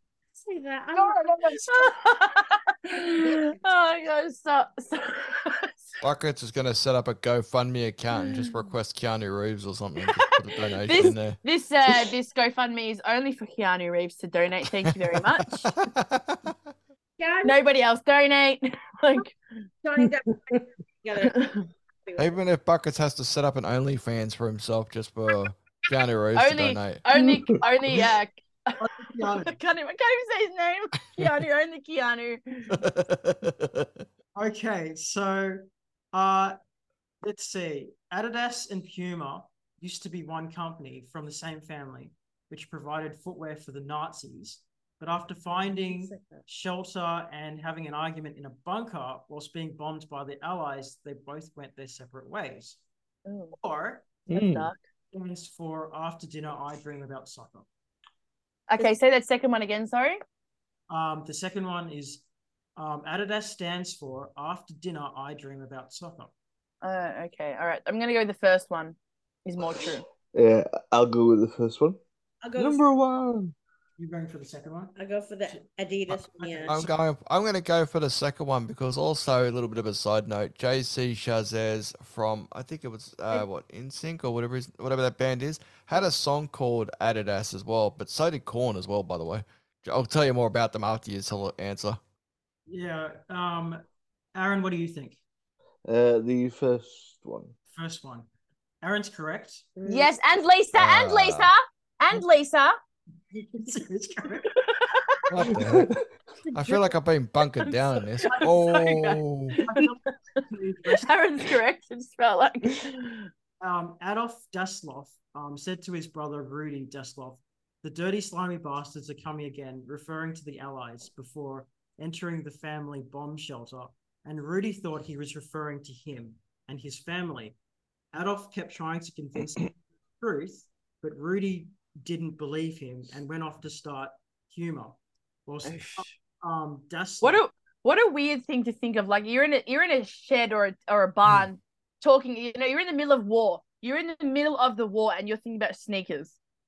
say that, I'm oh my gosh, stop. stop. Buckets is going to set up a GoFundMe account and just request Keanu Reeves or something. Just put a donation Hmm. This- in there. This uh this GoFundMe is only for Keanu Reeves to donate. Thank you very much. Keanu, Nobody else donate. like Johnny Depp together. Even if Buckets has to set up an OnlyFans for himself just for Keanu Reeves Only- to donate. only only uh I Kiana, can't even, I can't even say his name. Keanu, only Keanu. okay, so uh let's see. Adidas and Puma used to be one company from the same family, which provided footwear for the Nazis. But after finding shelter and having an argument in a bunker whilst being bombed by the Allies, they both went their separate ways. Oh, Or that's Hmm. dark. stands for after dinner, I dream about soccer. Okay, say that second one again, sorry. Um, the second one is um, Adidas stands for after dinner, I dream about soccer. Uh, okay, all right. I'm gonna go with the first one. Is more true. Yeah, I'll go with the first one. I'll go. Number one. You're going for the second one? I'll go for the Uh, Adidas. one, Yeah. I'm going. I'm going to go for the second one because also a little bit of a side note. JC Chazez from I think it was uh, what InSync or whatever his, whatever that band is had a song called Adidas as well, but so did Corn as well. By the way, I'll tell you more about them after you tell the answer. Yeah. Um, Aaron, what do you think? Uh, the first one. First one. Aaron's correct. Yes, and Lisa, and Ah. Lisa, and Lisa. It's correct. What the heck? I feel like I've been bunkered I'm down in this. sorry, I'm sorry, guys. Oh, Aaron's correct. It just felt like. um, Adolf Dustloff um, said to his brother Rudy Dustloff, "The dirty, slimy bastards are coming again," referring to the Allies before entering the family bomb shelter. And Rudy thought he was referring to him and his family. Adolf kept trying to convince him of the truth, but Rudy didn't believe him and went off to start humor. Whilst um, Dustloff, What a what a weird thing to think of. Like you're in a you're in a shed or a, or a barn, talking. You know, you're in the middle of war. You're in the middle of the war, and you're thinking about sneakers.